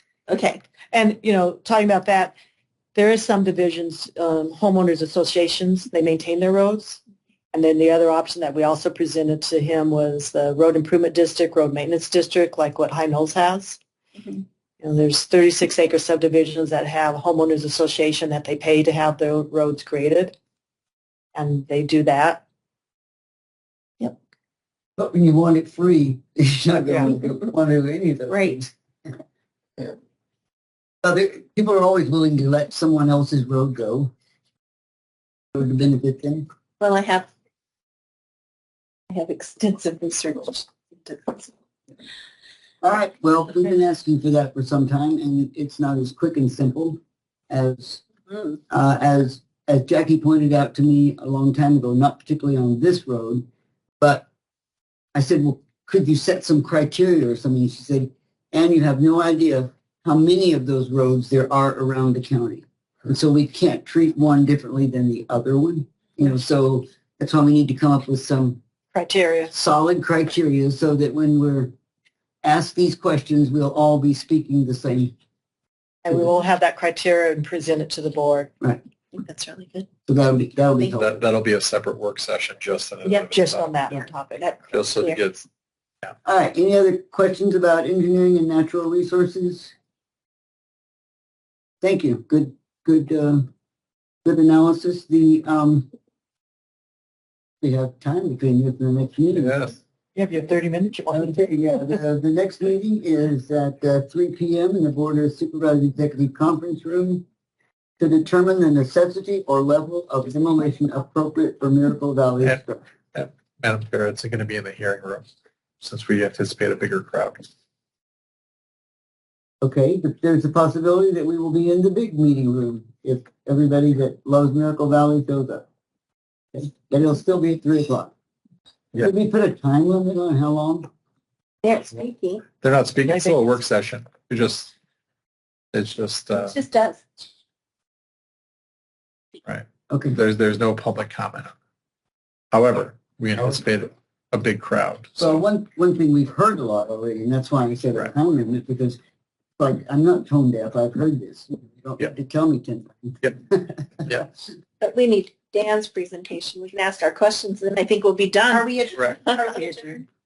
Okay. And, you know, talking about that, there is some divisions, um, homeowners associations, they maintain their roads. And then the other option that we also presented to him was the road improvement district, road maintenance district, like what High Knolls has. Mhm. And there's 36 acre subdivisions that have homeowners association that they pay to have their roads created. And they do that. But when you want it free, you're not going to want to do anything. Right. So there, people are always willing to let someone else's road go. Road to benefit them. Well, I have, I have extensive research. into this. All right, well, we've been asking for that for some time and it's not as quick and simple as Mm, uh, as as Jackie pointed out to me a long time ago, not particularly on this road, but I said, well, could you set some criteria or something? She said, and you have no idea how many of those roads there are around the county. And so we can't treat one differently than the other one. You know, so that's why we need to come up with some Criteria. solid criteria so that when we're asked these questions, we'll all be speaking the same. And we will have that criteria and present it to the board. I think that's really good. So that'll be, that'll be helpful. That, that'll be a separate work session, just in. and Yep, of just itself. on that Yeah. topic. Just so Yeah. it gets, All right, any other questions about engineering and natural resources? Thank you, good, good, uh, good analysis, the, um, we have time between you and the next meeting. yes, You have your 30 minutes. You want me to Okay, yeah, the, the next meeting is at uh, three P M in the Board of Supervisors Executive Conference Room to determine the necessity or level of demolition appropriate for Miracle Valley Yeah. structure. Madam Chair, it's going to be in the hearing room, since we anticipate a bigger crowd. Okay, but there's a possibility that we will be in the big meeting room if everybody that loves Miracle Valley shows up. Okay, But it'll still be at three o'clock. Yeah. Did we put a time limit on how long? They're speaking. They're not speaking, I it's still a think- work session, it's just, it's just, uh, It's just us. Okay, there's, there's no public comment. However, we anticipate a big crowd, so so one, one thing we've heard a lot already, and that's why I said a Right. time limit, because like, I'm not tone deaf, I've heard this. You don't Yeah. have to tell me ten times. But we need Dan's presentation. We can ask our questions and then I think we'll be done. Are we Correct. adjourned?